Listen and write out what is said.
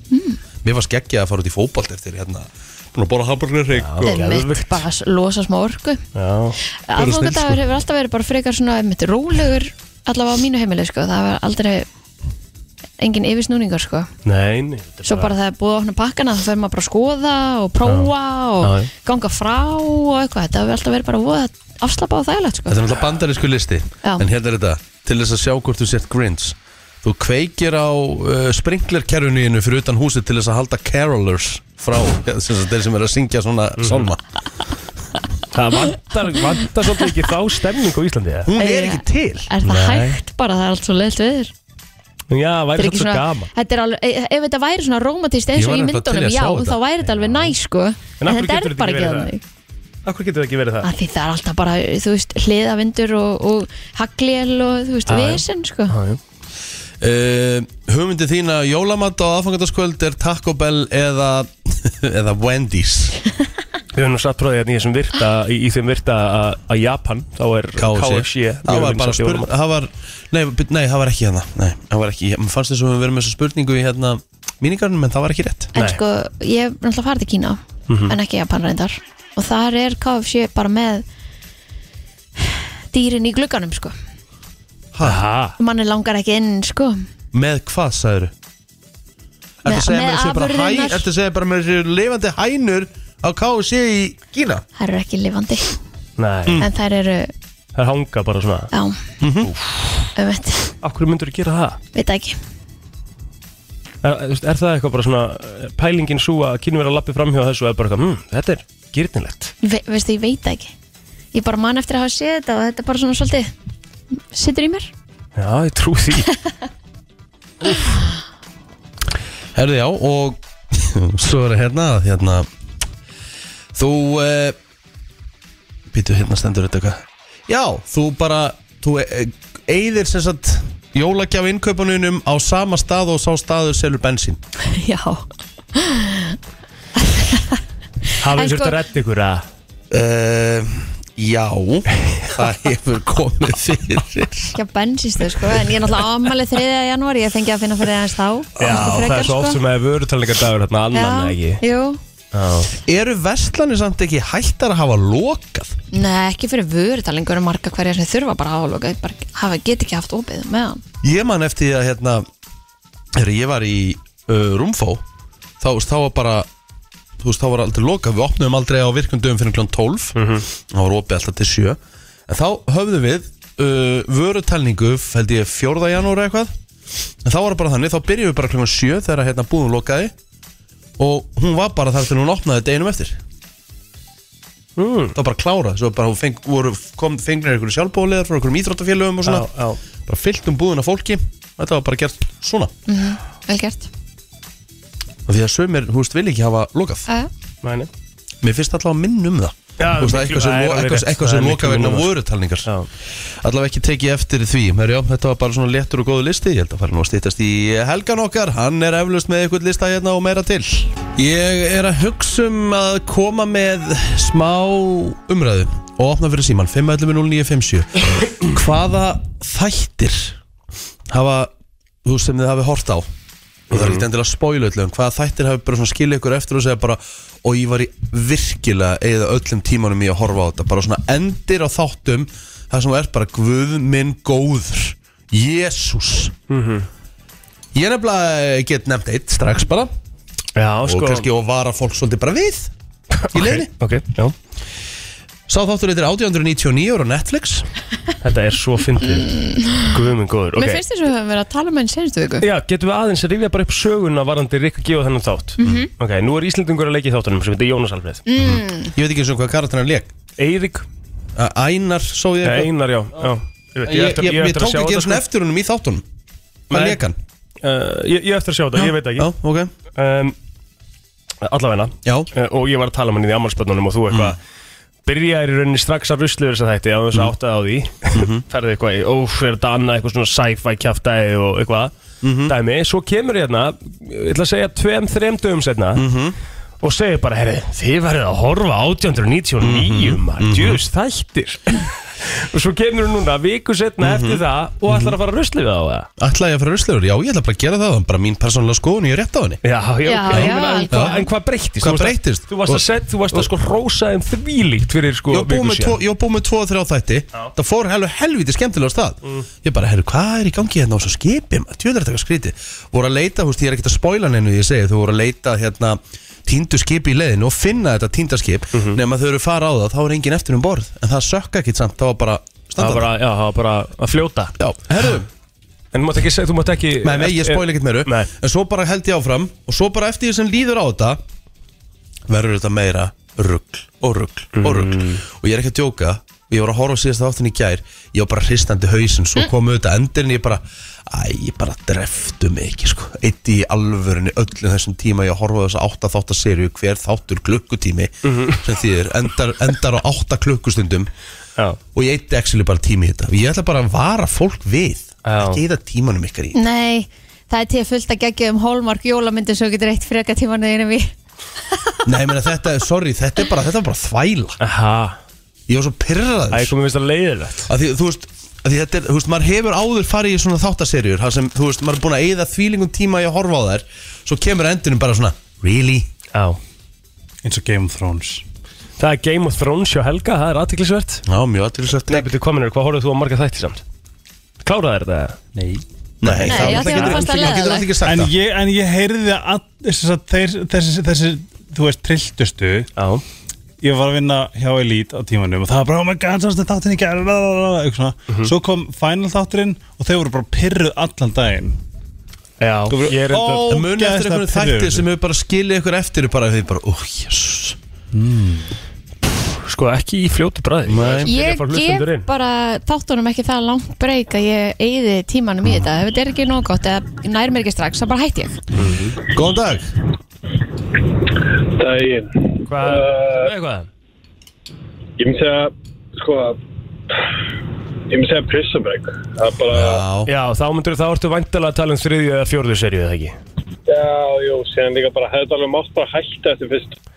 Mér fannst geggjað að fara út í fótbolt eftir hérna Búin að bóla hamburger reik og þetta er mitt, geðveikt. bara s- losa smá orku. Já, sko. Aðfangadagur hefur alltaf verið bara frekar svona mitt rólegur, allavega á mínu heimili, sko, það var aldrei engin yfirsnúningar, sko. nei, nei þetta er Svo bara það er búið að opna pakkana þá fyrir maður bara að skoða og prófa og Já, já. ganga frá og eitthvað þetta hefur alltaf verið bara voða afslapað og þægilegt sko. Þetta er náttúrulega bandarísku listi Já. En hérna er þetta Til þess að sjá hvort þú sért grins Þú kveikir á uh, sprinklerkerfuníinu fyrir utan húsi til þess að halda carolers frá sem sagt, þeir sem er að syngja svona Mhm. sálma Það vantar, vantar svolítið ekki þá stemning á Íslandi eða? Hún er Eiginlega- ekki til Er það Nei. hægt bara það er allt svo leiðt viður Já, Þetta er væri þetta ekki svo svona, gaman þetta er alveg, e- ef þetta væri svona romantist Ég eins var og í nefnilega til í myndunum að já, sjá þetta. þá væri þetta alveg næ sko En en af hverju þetta getur er þetta bara ekki ekki verið þannig Akkur getur það ekki verið það? Af því það er alltaf bara, þú veist, hliðavindur og, og haglél og, þú veist, Já, já. vesen sko Já, já. Uh, hugmyndið þín að jólamat á aðfangandaskvöld er Taco Bell eða, eða Wendy's Við höfum nú satt frá því hérna í þessum virta í, í þeim virta að- að Japan þá er KFC mjög Það var bara vinsælt í spurning jólamat. það var, nei, byrju, nei, það var ekki hérna Nei, það var ekki Mér fannst þess að við verðum með þessa spurningu í hérna mínikarnum en það var ekki rétt En Nei. Mhm. sko, ég hef náttúrulega farið til Kína en ekki Japan reyndar og þar er KFC bara með dýrin í glugganum sko ha, Aha, manni langar ekki inn sko Með hvað, sagður? Ertu Með- að segja með mér að séu bara hæ afurðirnar. Ertu að segja bara mér að séu lifandi hænur á KFC í Kína? það eru ekki lifandi nei, en þær eru, það hanga bara svona já um veit, Af hverju myndur þú gera það? veit það ekki Er, þú veist, er það eitthvað bara svona er pælingin svo að kynum vera að lappi framhjá þessu og er bara eitthvað, hm, þetta er gyrnilegt Ve veistu, ég veit það ekki ég bara man eftir að hafa séð þetta og þetta bara svona svolítið sittur í mér Já, ég trú því Herði já og svo er það hérna að hérna þú uh, býtu hérna stendur þetta eitthvað já þú bara þú eigðir sem sagt jólagjáf innkaupunum á sama stað og sá staður selur bensín já, En Hafið sko- þurft að redda ykkur að uh, já það hefur komið fyrir ekki að bensistu sko en ég er náttúrulega ámalið 3. janúar ég fengi að finna fyrir aðeins þá sko. Já, það er svo oft sem að vörutalningar dagur hérna annan eða Já, ekki jú, Já, eru verslanir samt ekki hættar að hafa lokað Nei, ekki fyrir vörutalingur og marga hverja sem þurfa bara að áloka bara hafa, get ekki haft opið með hann Ég man eftir því að hérna Þegar ég var í uh, Rúmfó þá, þú veist, þá var bara Þú veist, þá var aldrei lokað Við opnum aldrei á virkundum fyrir kl. 12 Það var opið alltaf til 7 En þá höfðum við uh, Vörutalningu, held ég 4. janúar eitthvað En þá var það bara þannig Þá byrjuðum við bara kl. 7 þegar hérna búðum lokaði Og hún var bara þar til hún opnaði deginum eftir Mm. Það var bara klárað Svo bara hún feng, voru, kom, fengnir einhverju sjálfbóliðar Frá einhverjum íþróttafélögum og svona já, já bara fyllt um búðuna fólki þetta var bara gert svona mm. Vel gert því að sömur, þú veist, vil ekki hafa lokað uh, Mæni mér finnst allavega minn um það Já, Þú veist, það er miklu- eitthvað sem, það er lo- alveg eitthvað, rétt. eitthvað Það er sem miklu lokað vegna minna. vorutalningar Já. allavega ekki tekið eftir því Herjá, þetta var bara svona léttur og góðu listi ég held að fara nú að stýttast í helgan okkar hann er eflust með eitthvað lista hérna og meira til ég er að hugsa um að koma með smá umræðu og opna fyrir síman 5.11.09.57 hvaða þættir hafa, þú veist, sem þið hafi hort á og það er Mhm. ekkert endilega að spóila öllum hvaða þættir hafi bara svona skilja ykkur eftir og segja bara og ég var í virkilega eða öllum tímanum í að horfa á þetta bara svona endir á þáttum það sem þú ert bara guð minn góður Jésús Mhm. ég er nefnilega get nefnt eitt strax bara Já, og sko kannski og vara fólk svolítið bara við í leiðinni Ok, já sá þáttur þetta er 1899 á Netflix Þetta er svo fyndið Guðum en Mér góður Ok finnst þess að við höfum verið að tala um henni senstu viku Já, getum við aðeins að rifja bara upp söguna varandi Rikka G og þennan þátt Mhm. Ok, nú er Íslendingur að leiki þáttunum sem heitir Jónas Alfreð mm. ég veit ekki eins og hvað karakterna leik Eirík, Ænar, svo ég ja, eitthvað Einar, já, já. Ég, veit, Ég, ég, eftir- ég, eftir að tók sjá ekki þetta, sko. eins og eftir húnum í þáttunum Hvað Nei. leik hann? Uh, ég, ég eftir að sjá þetta, ég veit það Já, ekki ok um, Allavegna Já, uh, Og ég var að tala um hann í því ammalspöldunum Og þú eitthvað Byrjaðir í rauninni strax að ruslu þess að þætti Á þess að áttaði á því Ferði eitthvað í Óf, er þetta annað eitthvað svona sci-fi kjaftaði Og eitthvað Dæmi, svo kemur ég hérna Ég ætla að segja tveim, þreim dögum setna Og segir bara, herri, þið verðið að horfa á 1899, maður, djús, þættir Og svo kemur hún núna, viku setna eftir það Og ætlar að fara að rusli við á það ætla ég að fara ruslur? Já, ég ætla bara að gera það Það er bara mín persónulega skoðun, ég er rétt á henni Já, já, Já, ok, ég já, meina, en, algjörlega. hva, en hvað Hvað breyttist? Þú varst að- breyttist? Þú varst að, set, þú varst að sko rósa þeim þvílíkt fyrir sko Ég var búið viku með síðan. tvo- ég var búið með tvo og þrjá þætti Það fór helvi, helviti skemmtilega á stað Mm. Ég bara, herru, hvað er í gangi hérna á þessu skipi? Tjóður þetta eitthvað skríti Voru að leita, þú veist, ég er ekkert að spoila neinu því ég segi Þú voru að leita hérna týndu skipi í leiðinu og finna þetta týnda skip mm Mhm. -hmm. Nefn að þau eru fara á það, þá er engin eftir um borð En það sökka ekkit samt, það var bara Það var standað bara, já, það var bara að fljóta Já, herru, En þú mátt ekki, segja- þú mátt ekki Eh, Nei, nei, ég spoil ekkert meiru Nei. En svo bara held ég áfram Og svo bara eftir því sem líður á þetta Verður þetta meira rugl og rugl og rugl Mm. Og ég er ekki að djóka Ég var að horfa á síðast þáttin í gær Ég var bara hristandi hausinn Mm. Svo komu þetta endurinn Ég bara, æ, ég bara dreftu mig ekki sko. Eitt í alvörunni öllum þessum tíma Ég horfa á þessa átta þáttaserju Hver þáttur klukkutími Mhm. Sem þýðir endar, endar á átta klukkustundum Já, Og ég eitti actually bara tími í þetta Ég ætla bara að vara fólk við Já. Ekki eða tímanum ykkar í Nei, það er til fullt að gegja um hólmark jólamyndu svo getur eitt freka tímanuðinum í Nei, meni, þetta, er- sorry, þetta er bara, þetta er bara þvæla aha Ég var svo Æ, pyrraður komið finnst að leiðilegt að því, þú veist, að því þetta er, þú veist, maður hefur áður farið í svona þáttaserjur þar sem, þú veist, maður er búin að eyða þvílingum tíma í að horfa á þær Svo kemur endurinn bara svona, really? Já eins og Game of Thrones Það er Game of Thrones hjá Helga, það er aðtiklisvert Já, mjög aðtilsvægt Nei, betur, hvað minnur, hvað horfðu þú á marga þætti samt? Kláraði þér þetta? Nei Nei, Nei, það já, því að getur fannst það maður getur leiðinlegt. alltaf ekki sagt En það ég, en ég heyrði að þess að þeir, þessi, þessi, þú veist, trilltustu Já ég var að vinna hjá Elite á tímanum og það var bara, oh my god, það er þáttin í gerð eitthvað svona, svo kom final þátturinn og þeir voru bara pyrruð allan daginn Já, voru- ég er enda Ó, Það muni eftir Ógeðslega einhvern þætti pirrandi. sem við bara skilja ykkur eftir bara því bara, óh, jæsus Sko ekki í fljótu bræði Ég gef bara þáttunum ekki það langt breyk að ég eyði tímanum í þetta ef þetta er ekki nóg gott eða nær mér ekki strax þá bara hætti ég Góðan dag, Daginn. Hvað? Uh, Eitthvað? ég myndi segja, sko, ég myndi segja Prissabæk. Það er bara, já, Já, þá myndur þá ertu væntalega að tala um þriðju eða fjórðu serju eða ekki já, jú, síðan líka bara, hefði þetta alveg mátt bara hætta eftir fyrst.